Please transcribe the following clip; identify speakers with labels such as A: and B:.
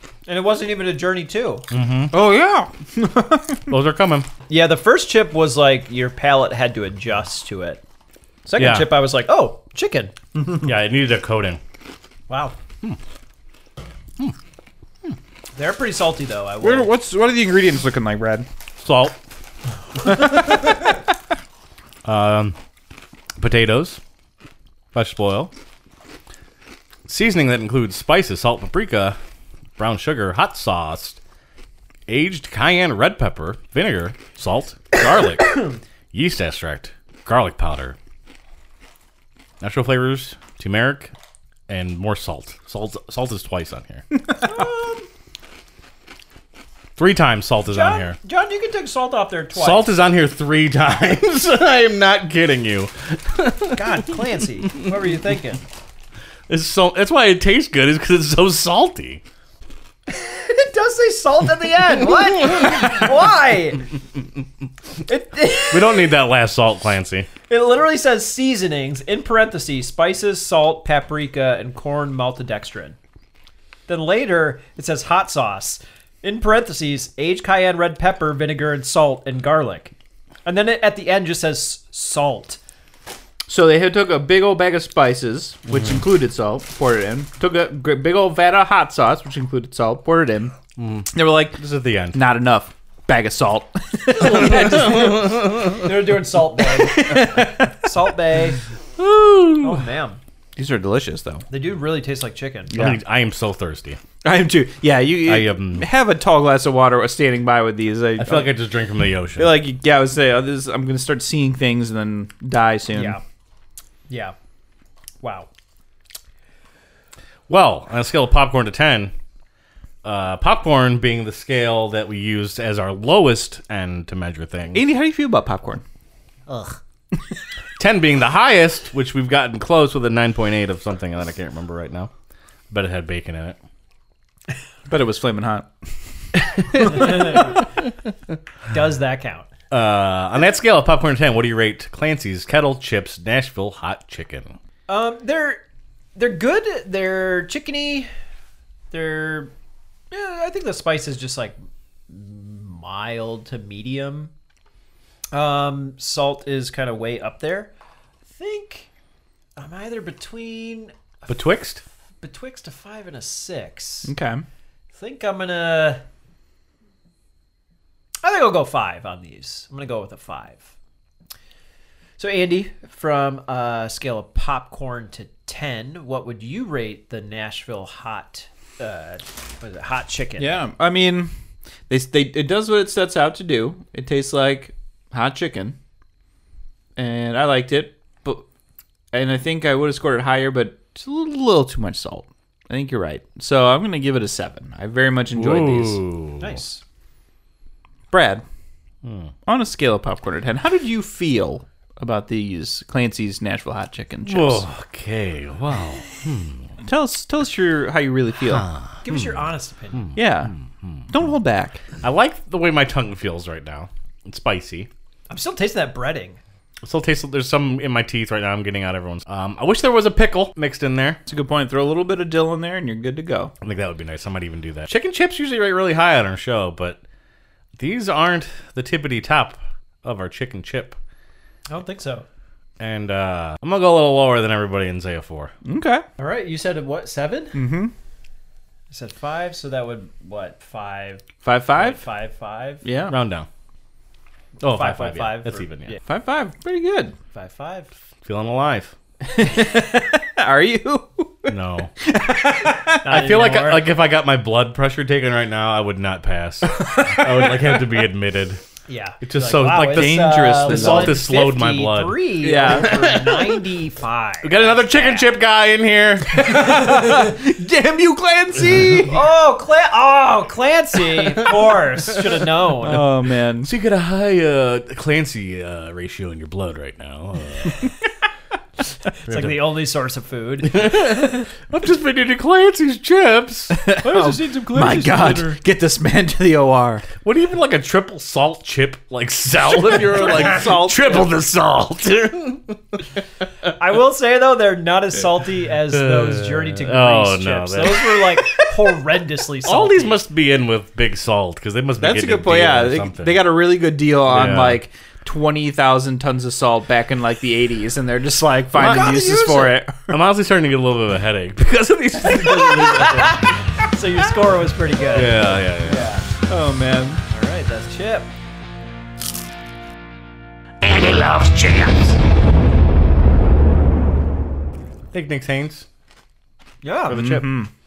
A: and it wasn't even a journey too.
B: Oh yeah.
C: Those are coming.
A: Yeah, the first chip was like your palate had to adjust to it. Second
C: Yeah.
A: chip, I was like, oh, chicken.
C: yeah, it needed a coating.
A: Wow. Hmm. They're pretty salty though. I
B: Where,
A: will.
B: what's what are the ingredients looking like, Brad?
C: Salt. um, potatoes, vegetable oil, seasoning that includes spices, salt, paprika, brown sugar, hot sauce, aged cayenne red pepper, vinegar, salt, garlic, yeast extract, garlic powder, natural flavors, turmeric, and more salt. Salt salt is twice on here. Three times salt is on here.
A: John, John, you can take salt off there twice.
C: Salt is on here three times. I am not kidding you.
A: God, Clancy, what were you thinking?
C: It's so that's why it tastes good, is because it's so salty.
A: It does say salt at the end. What? Why? It, it,
C: We don't need that last salt, Clancy.
A: literally says seasonings in parentheses spices, salt, paprika, and corn maltodextrin. Then later it says hot sauce in parentheses aged cayenne red pepper, vinegar, and salt and garlic. And then it, at the end just says salt.
B: So they had took a big old bag of spices, which included salt, poured it in. Took a gr- big old vat of hot sauce, which included salt, poured it in. They were like,
C: This is the end.
B: not enough. Bag of salt.
A: They're doing salt bay. salt bay. Oh man,
B: These are delicious, though.
A: they do really taste like chicken.
C: I, mean, I am so thirsty.
B: I am too. Yeah, you, you
C: I, um,
B: have a tall glass of water standing by with these. I,
C: I feel like I just drink from the ocean.
B: like, yeah, I would say oh, this, I'm gonna start seeing things and then die soon.
A: Yeah. Yeah. Wow.
C: Well, on a scale of popcorn to ten, uh, popcorn being the scale that we used as our lowest end to measure things.
B: Andy, how do you feel about popcorn?
C: Ten being the highest, which we've gotten close with a nine point eight of something that I can't remember right now. But it had bacon in it.
B: But it was flaming hot.
A: Does that count?
C: Uh, on that scale of popcorn to 10, what do you rate Clancy's Kettle Chips Nashville Hot Chicken?
A: Um, they're they're good. They're chickeny. They're yeah, I think the spice is just like mild to medium. Um, salt is kind of way up there. I think I'm either between
C: Betwixt?
A: betwixt a five and a six.
B: Okay.
A: think I'm gonna. I think I'll go five on these. I'm gonna go with a five. So Andy, from a scale of popcorn to ten, what would you rate the Nashville hot? Uh, what is it, hot chicken?
B: Yeah, I mean, they they it does what it sets out to do. It tastes like hot chicken, and I liked it, but and I think I would have scored it higher, but it's a little, little too much salt. I think you're right. So I'm gonna give it a seven. I very much enjoyed these.
C: Ooh.
A: nice.
B: Brad, on a scale of popcorn to ten, how did you feel about these Clancy's Nashville hot chicken chips?
C: Okay, wow.
B: Tell us tell us your how you really feel.
A: Give us your honest opinion.
B: Yeah, don't hold back.
C: I like the way my tongue feels right now. It's spicy.
A: I'm still tasting that breading.
C: It still tastes. There's some in my teeth right now. I'm getting out everyone's. Um, I wish there was a pickle mixed in there.
B: It's a good point. Throw a little bit of dill in there, and you're good to go.
C: I think that would be nice. I might even do that. Chicken chips usually rate really high on our show, but these aren't the tippity top of our chicken chip.
A: I don't think so.
C: And uh, I'm gonna go a little lower than everybody and say a four.
B: Okay.
A: All right, you said what seven? Mm-hmm. I said five, so that would what five?
B: Five five.
A: Five five.
B: Yeah.
C: Round down. Oh,
A: Five,
C: five,
A: five,
C: five, yeah.
A: five,
C: That's
A: or-
C: even. Yeah.
A: yeah.
B: Five five. Pretty good.
A: Five five.
C: Feeling alive.
B: Are you?
C: No, I feel like
A: anymore.
C: like if I got my blood pressure taken right now, I would not pass. I would like have to be admitted.
A: Yeah,
C: It's just so, like, the-
B: dangerously
A: uh,
C: the salt has slowed my blood.
B: Yeah.
A: yeah, ninety-five.
C: We got another chicken chip guy in here.
B: Damn you, Clancy!
A: Oh, Cla- oh, Clancy, of course, should have known.
B: oh man.
C: So you got a high uh, Clancy uh, ratio in your blood right now. Uh,
A: it's like the only source of food.
C: I've just been eating Clancy's chips. I was just eating some
B: Oh My
C: Clancy's dinner.
B: God, get this man to the OR.
C: What even like a triple salt chip like salad? You're like salt triple the salt.
A: I will say though, they're not as salty as those Journey to Greece
C: Uh, oh, no,
A: chips.
C: that-
A: those were like horrendously salty.
C: All these must be in with big salt because they must. Be
B: That's a
C: getting
B: good point. Yeah,
C: deal or
B: they,
C: something.
B: they got a really good deal on
C: Yeah.
B: like twenty thousand tons of salt back in like the eighties, and they're just like
C: Oh
B: finding uses for it.
C: I'm honestly starting to get a little bit of a headache because of these. yeah,
A: so your score was pretty good.
C: yeah, yeah.
B: Oh man.
A: All right, that's Chip.
C: Thank Nick Haynes
A: Yeah,
C: for the chip. Mm-hmm.